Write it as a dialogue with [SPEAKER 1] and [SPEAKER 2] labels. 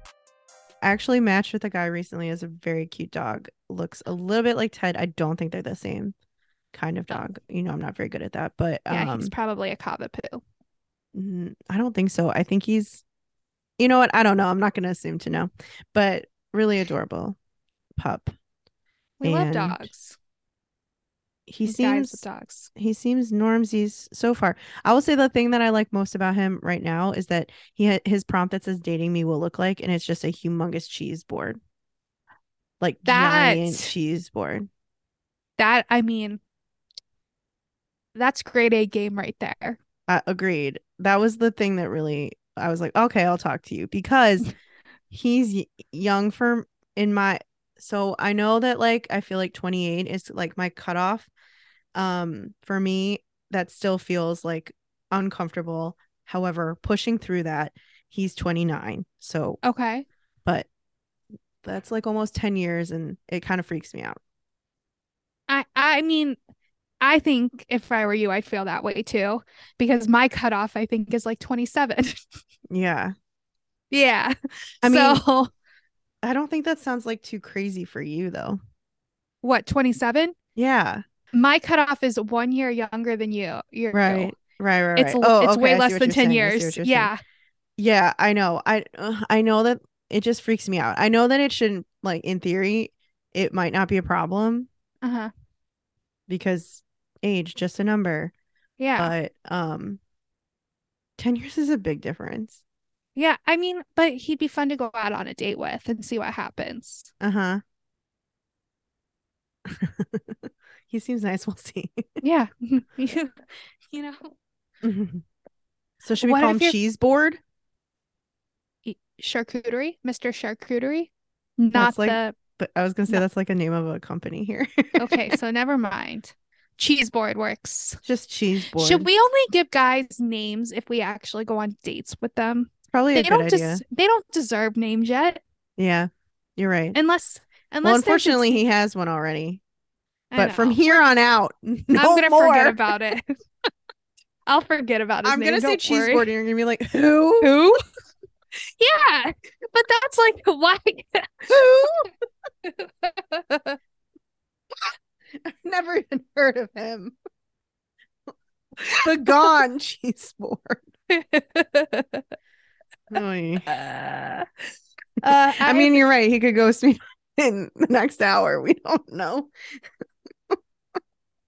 [SPEAKER 1] I actually matched with a guy recently as a very cute dog. Looks a little bit like Ted. I don't think they're the same kind of dog. You know, I'm not very good at that, but
[SPEAKER 2] Yeah,
[SPEAKER 1] um,
[SPEAKER 2] he's probably a cockapoo.
[SPEAKER 1] mm, I don't think so. I think he's, you know what? I don't know. I'm not going to assume to know, but really adorable pup.
[SPEAKER 2] We love
[SPEAKER 1] and
[SPEAKER 2] dogs.
[SPEAKER 1] He
[SPEAKER 2] These guys
[SPEAKER 1] seems
[SPEAKER 2] with dogs.
[SPEAKER 1] he seems normsy's so far. I will say the thing that I like most about him right now is that he ha- his prompt that says "dating me will look like," and it's just a humongous cheese board, like giant
[SPEAKER 2] That-
[SPEAKER 1] cheese board.
[SPEAKER 2] That I mean, that's grade A game right there.
[SPEAKER 1] I Uh, agreed. That was the thing that really I was like, okay, I'll talk to you because he's y- young for in my so I know that like I feel like 28 is like my cutoff. Um, for me, that still feels like uncomfortable. However, pushing through that, he's 29. So,
[SPEAKER 2] Okay.
[SPEAKER 1] but that's like almost 10 years and it kind of freaks me out.
[SPEAKER 2] I I mean, I think if I were you, I'd feel that way too. Because my cutoff I think is like 27.
[SPEAKER 1] Yeah.
[SPEAKER 2] yeah.
[SPEAKER 1] I mean,
[SPEAKER 2] so
[SPEAKER 1] I don't think that sounds like too crazy for you though.
[SPEAKER 2] what, 27?
[SPEAKER 1] Yeah.
[SPEAKER 2] My cutoff is one year younger than you. You're
[SPEAKER 1] Right. Right, right, right.
[SPEAKER 2] It's l-
[SPEAKER 1] Oh,
[SPEAKER 2] it's
[SPEAKER 1] okay, I
[SPEAKER 2] way
[SPEAKER 1] see
[SPEAKER 2] less
[SPEAKER 1] what
[SPEAKER 2] than
[SPEAKER 1] you're
[SPEAKER 2] 10
[SPEAKER 1] saying. I see what
[SPEAKER 2] years.
[SPEAKER 1] you're saying.
[SPEAKER 2] Yeah.
[SPEAKER 1] Yeah, I know. I uh, I know that it just freaks me out. I know that it shouldn't like in theory it might not be a problem
[SPEAKER 2] Uh-huh.
[SPEAKER 1] because age just a number,
[SPEAKER 2] Yeah.
[SPEAKER 1] but um 10 years is a big difference.
[SPEAKER 2] Yeah, I mean, but he'd be fun to go out on a date with and see what happens.
[SPEAKER 1] Uh-huh. He seems nice, we'll see.
[SPEAKER 2] Yeah. You, you know,
[SPEAKER 1] So should we
[SPEAKER 2] Mm-hmm. What
[SPEAKER 1] call
[SPEAKER 2] if
[SPEAKER 1] him
[SPEAKER 2] you're-
[SPEAKER 1] cheese board?
[SPEAKER 2] e- charcuterie, Mr. Charcuterie. Not
[SPEAKER 1] That's like-
[SPEAKER 2] the
[SPEAKER 1] But I was gonna say
[SPEAKER 2] No.
[SPEAKER 1] that's like a name of a company here.
[SPEAKER 2] Okay, so never mind. Cheese board works.
[SPEAKER 1] Just cheese board.
[SPEAKER 2] Should we only give guys names if we actually go on dates with them?
[SPEAKER 1] Probably a
[SPEAKER 2] They
[SPEAKER 1] good
[SPEAKER 2] don't
[SPEAKER 1] idea.
[SPEAKER 2] des- they don't deserve names yet
[SPEAKER 1] Yeah, you're right.
[SPEAKER 2] unless unless
[SPEAKER 1] well,
[SPEAKER 2] there's a
[SPEAKER 1] unfortunately,
[SPEAKER 2] date-
[SPEAKER 1] he has one already.
[SPEAKER 2] I
[SPEAKER 1] But from
[SPEAKER 2] know.
[SPEAKER 1] here on out, no
[SPEAKER 2] I'm gonna
[SPEAKER 1] more.
[SPEAKER 2] forget about it. I'll forget about his
[SPEAKER 1] I'm
[SPEAKER 2] name.
[SPEAKER 1] gonna say
[SPEAKER 2] don't
[SPEAKER 1] cheese
[SPEAKER 2] worry.
[SPEAKER 1] board, and you're gonna be like, who?
[SPEAKER 2] Who? Yeah, but that's like why.
[SPEAKER 1] Who? I've never even heard of him. Begone, cheese board. Oy.
[SPEAKER 2] uh,
[SPEAKER 1] I mean, you're right. He could ghost me in the next hour. We don't know.